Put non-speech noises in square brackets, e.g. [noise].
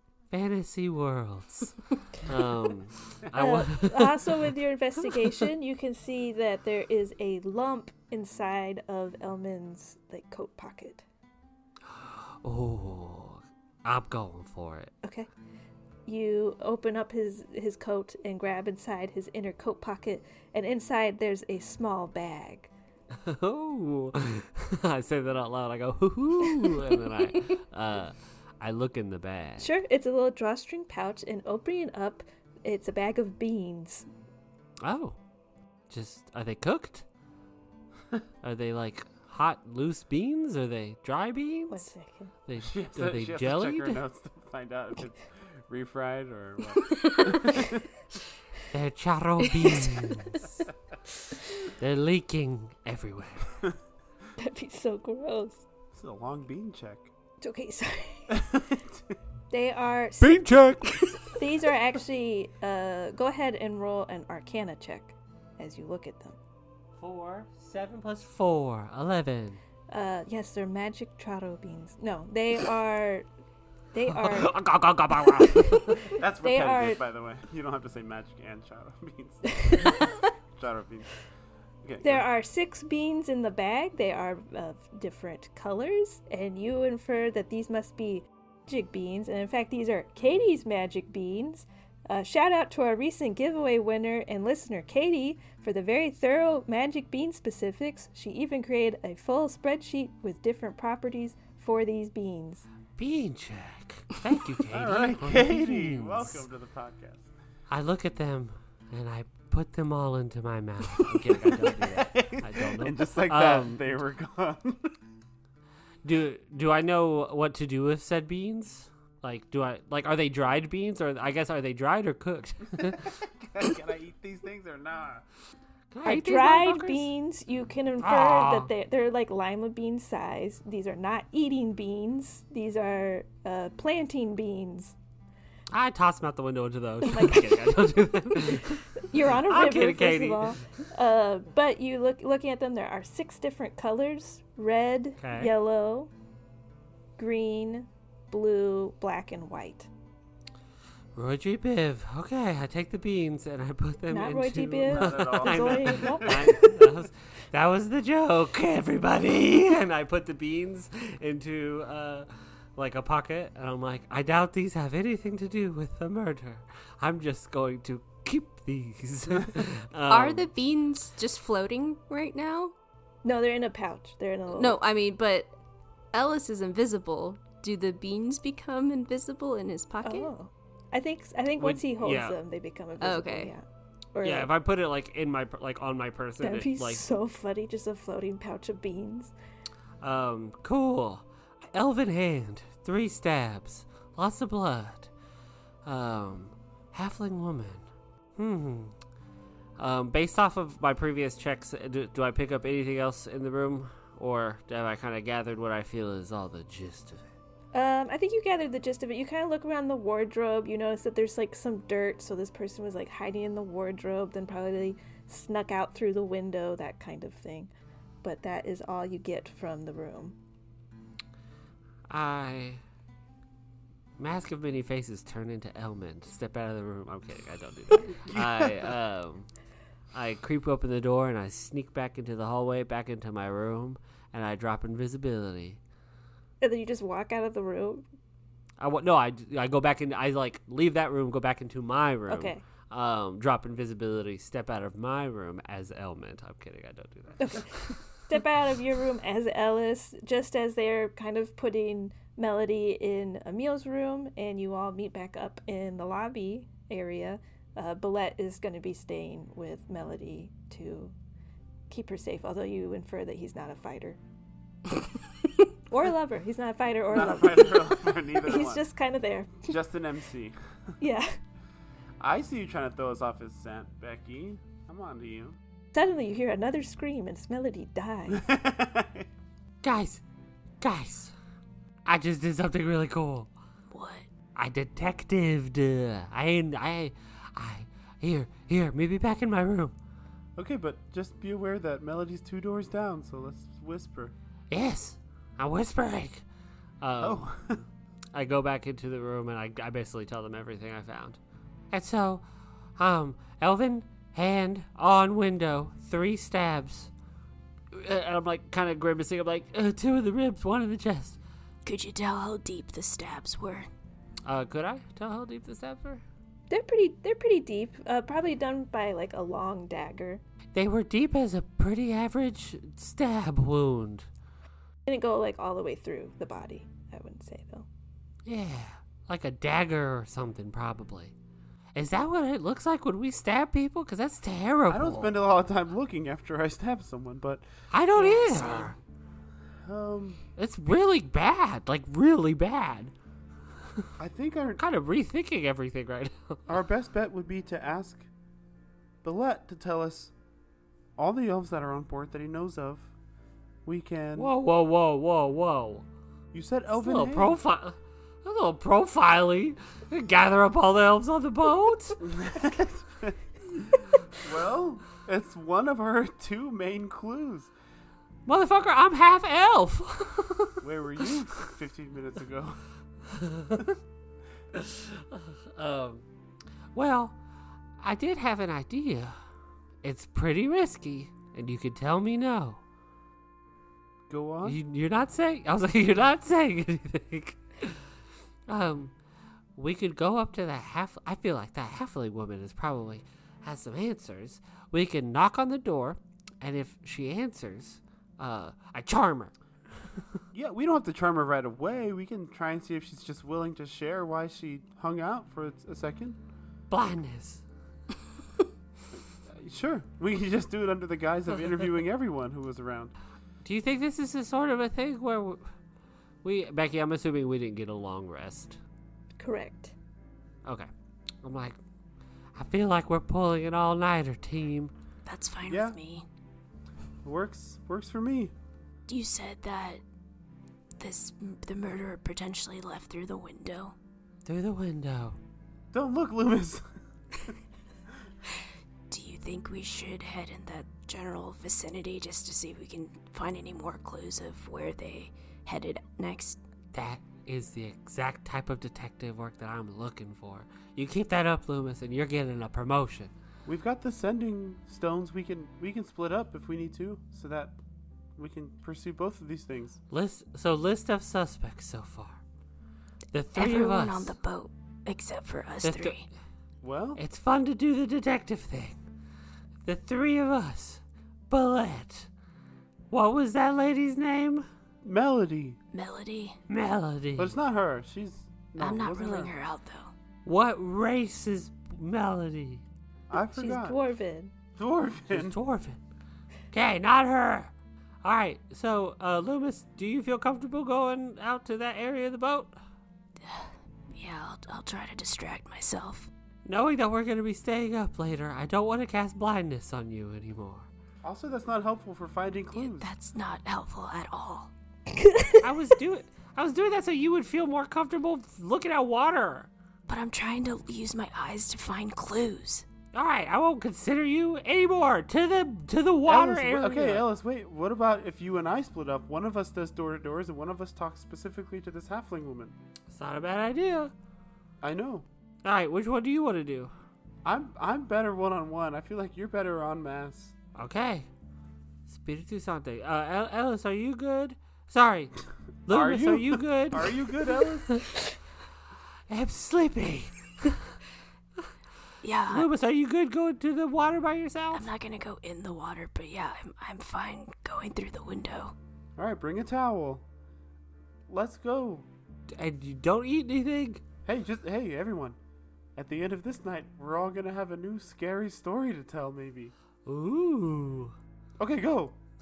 Fantasy worlds. um, I Uh, wa- also, [laughs] with your investigation, you can see that there is a lump inside of Elmond's like coat pocket. oh, I'm going for it. Okay. You open up his his coat and grab inside his inner coat pocket, and inside there's a small bag. Oh, [laughs] I say that out loud. I go, hoo hoo, and then I, [laughs] uh, I look in the bag. Sure, it's a little drawstring pouch, and opening it up, it's a bag of beans. Oh, just are they cooked? [laughs] are they like hot loose beans? Are they dry One beans? second. They, She has are to- they she has to check her notes to find out if it's refried or what. They're charro beans. They're leaking everywhere. [laughs] That'd be so gross. This is a long bean check. It's okay, [laughs] sorry. [laughs] they are Bean check. These are actually. Uh, go ahead and roll an Arcana check as you look at them. Four, seven plus four, eleven. Uh, yes, they're magic Charo beans. No, they are. They are. That's They repetitive, are- by the way. You don't have to say magic and shadow beans. Shadow beans. Okay. There are six beans in the bag. They are of different colors, and you infer that these must be magic beans. And in fact, these are Katie's magic beans. Uh, shout out to our recent giveaway winner and listener, Katie, for the very thorough magic bean specifics. She even created a full spreadsheet with different properties for these beans. Bean check. Thank you, [laughs] Katie. All right, Katie. Welcome to the podcast. I look at them and I put them all into my mouth. I'm kidding, I don't do that. I don't know. And just like that, Um, they were gone. [laughs] Do do I know what to do with said beans? Like, do I like? Are they dried beans, or I guess are they dried or cooked? [laughs] Can I eat these things or not? Can Are dried beans, you can infer Ah. that they, they're like lima bean size. These are not eating beans. These are uh, planting beans. I toss them out the window into the ocean. [laughs] I'm kidding, I don't do that. You're on a I'm river, kidding, first Katie. of all. Uh, but you look looking at them. There are six different colors: red, Okay. yellow, green, blue, black, and white. Roy G. Biv. Okay, I take the beans and I put them Not into. Roy G. Biv. Not at all. [laughs] [laughs] I There's know. only- nope. That, was, that was the joke, everybody. [laughs] And I put the beans into uh, like a pocket, and I'm like, I doubt these have anything to do with the murder. I'm just going to keep these. [laughs] Are Um, the beans just floating right now? No, they're in a pouch. They're in a little. No, I mean, but Ellis is invisible. Do the beans become invisible in his pocket? Oh, I think I think Would- once he holds yeah. them, they become invisible. okay. Yeah. Or Yeah, like- if I put it like in my like on my person, that'd it, be like so funny. Just a floating pouch of beans. Um, cool. Elven hand, three stabs, lots of blood. Um, halfling woman. Hmm. Um, based off of my previous checks, uh, do, do I pick up anything else in the room, or have I kind of gathered what I feel is all the gist of it? Um, I think you gathered the gist of it. You kind of look around the wardrobe. You notice that there's like some dirt, so this person was like hiding in the wardrobe, then probably snuck out through the window, that kind of thing. But that is all you get from the room. I. Mask of many faces turn into Elmond. Step out of the room. I'm kidding. I don't do that. [laughs] I um, I creep open the door and I sneak back into the hallway, back into my room, and I drop invisibility. And then you just walk out of the room. I wa- no, I, I go back in. I like leave that room, go back into my room. Okay. Um, drop invisibility, step out of my room as Elmond. I'm kidding. I don't do that. [laughs] Step out of your room as Ellis, just as they're kind of putting Melody in Emil's room, and you all meet back up in the lobby area. Uh, Billette is going to be staying with Melody to keep her safe, although you infer that he's not a fighter. [laughs] or a lover. He's not a fighter or a Not a lover. fighter or lover, neither [laughs] He's one. just kind of there. Just an MC. [laughs] Yeah. I see you trying to throw us off his scent, Becky. I'm on to you. Suddenly you hear another scream and Melody dies. guys, guys, I just did something really cool. What? I detectived. Uh, I I I here here. Maybe back in my room. okay, but just be aware that Melody's two doors down, so let's whisper. Yes, I'm whispering. Um, Oh. [laughs] I go back into the room and I, I basically tell them everything I found. And so, um, Elven, hand on window, three stabs. Uh, And I'm like kind of grimacing. I'm like, uh, two in the ribs, one in the chest. Could you tell how deep the stabs were? Uh, could I tell how deep the stabs were? they're pretty they're pretty deep. Uh, probably done by like a long dagger. They were deep as a pretty average stab wound. Didn't go like all the way through the body, I wouldn't say though. Yeah, like a dagger or something, probably. Is that what it looks like when we stab people? Because that's terrible. I don't spend a lot of time looking after I stab someone, but I don't Yeah, either. Um, It's really bad, like really bad. I think our [laughs] kind of rethinking everything right now. [laughs] our best bet would be to ask Billette to tell us all the elves that are on board that he knows of. We can. Whoa, whoa, whoa, whoa, whoa! You said It's a little profile. A little profiling. Gather up all the elves on the boat. [laughs] Well, it's one of our two main clues. Motherfucker, I'm half elf. [laughs] Where were you 15 minutes ago? [laughs] um, well, I did have an idea. It's pretty risky, and you could tell me no. Go on. You, you're not saying. I was like, [laughs] you're not saying anything. um, we could go up to that half. I feel like that halfling woman is probably has some answers. We can knock on the door, and if she answers, uh, I charm her. [laughs] Yeah, we don't have to charm her right away. We can try and see if she's just willing to share why she hung out for a, a second. Blindness. [laughs] Sure, we can just do it under the guise of interviewing everyone who was around. Do you think this is a sort of a thing where we, we Becky? I'm assuming we didn't get a long rest. Correct. Okay. I'm like, I feel like we're pulling an all nighter team. That's fine Yeah. with me. Works, works for me. You said that this the murderer potentially left through the window. Through the window. Don't look, Loomis. [laughs] Do you think we should head in that general vicinity just to see if we can find any more clues of where they headed next? That is the exact type of detective work that I'm looking for. You keep that up, Loomis, and you're getting a promotion. We've got the sending stones. We can we can split up if we need to, so that we can pursue both of these things. List so list of suspects so far. The three Everyone of us. on the boat except for us The th- three. Well, It's fun to do the detective thing. The three of us. Billette. What was that lady's name? Melody, Melody, Melody. but it's not her. She's. No, I'm not wasn't ruling her out though. What race is Melody? I [laughs] She's forgot. dwarven. She's Dwarven. dwarven. Okay, not her. All right. So, uh, Loomis, do you feel comfortable going out to that area of the boat, [sighs] Yeah, I'll, I'll try to distract myself. knowing that we're going to be staying up later? I don't want to cast blindness on you anymore. Also, that's not helpful for finding Yeah, clues. that's not helpful at all. I was doing, I was doing that so you would feel more comfortable looking at water. But I'm trying to use my eyes to find clues. All right, I won't consider you anymore. To the to the water Ellis, area. okay, Ellis, wait. What about if you and I split up? One of us does door to doors, and one of us talks specifically to this halfling woman. It's not a bad idea. I know. All right, which one do you want to do? I'm I'm better one on one. I feel like you're better on mass. Okay. Spiritu Sante. Uh, El- Ellis, are you good? Sorry. [laughs] Are Loomis, you? are you good? [laughs] Are you good, Ellis? [laughs] I'm sleepy. Yeah, Loomis, are you good going to the water by yourself? I'm not gonna go in the water, but yeah, I'm, I'm fine going through the window. All right, bring a towel. Let's go. And you don't eat anything? Hey, just hey, everyone. At the end of this night, we're all gonna have a new scary story to tell, maybe. Ooh. Okay, go.